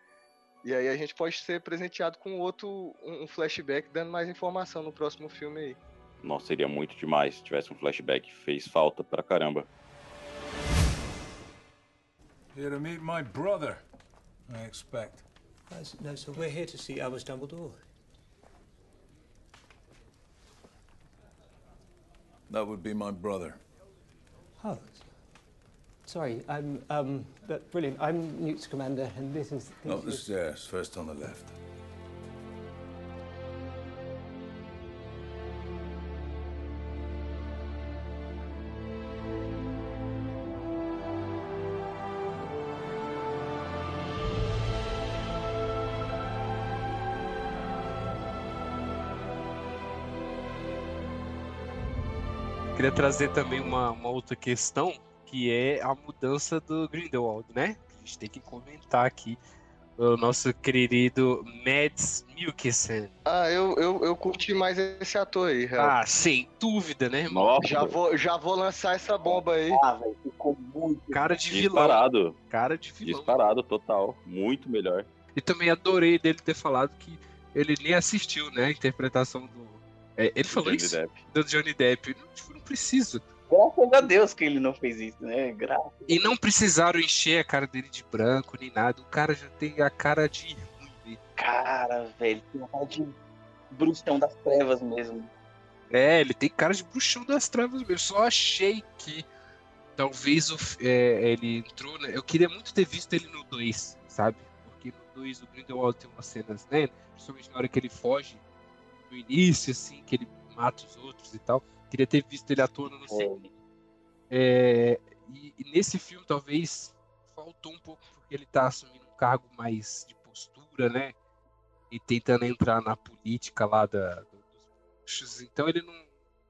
E aí a gente pode ser presenteado com outro, um flashback dando mais informação no próximo filme aí. Nossa, seria muito demais se tivesse um flashback. Fez falta pra caramba. Here to meet my brother, I expect. No, sir, we're here to see Albus Dumbledore. That would be my brother. Oh, sorry. I'm um, but brilliant. I'm Newt commander, and this is. This Up the is- stairs, first on the left. Queria trazer também uma, uma outra questão, que é a mudança do Grindelwald, né? A gente tem que comentar aqui o nosso querido Mads Mikkelsen. Ah, eu, eu, eu curti mais esse ator aí, real. Ah, sem dúvida, né, irmão? Nossa, Já vou, já vou lançar essa bomba aí. Ah, velho, ficou muito. Cara de vilão. disparado. Cara de vilão. Disparado total. Muito melhor. E também adorei dele ter falado que ele nem assistiu, né? A interpretação do. É, ele falou Johnny isso? Depp. Do Johnny Depp. Não, tipo, não precisa. Graças a Deus que ele não fez isso, né? Graças. E não precisaram encher a cara dele de branco nem nada. O cara já tem a cara de ruim. Cara, velho, tem uma cara de bruxão das trevas mesmo. É, ele tem cara de bruxão das trevas mesmo. Só achei que talvez o, é, ele entrou. Né? Eu queria muito ter visto ele no 2, sabe? Porque no 2 o Grindelwald tem umas cenas, né? Principalmente na hora que ele foge no início, assim, que ele mata os outros e tal. Queria ter visto ele atuando no segundo. É, e, e nesse filme talvez faltou um pouco porque ele tá assumindo um cargo mais de postura, né? E tentando entrar na política lá da, do- dos bruxos. Então ele não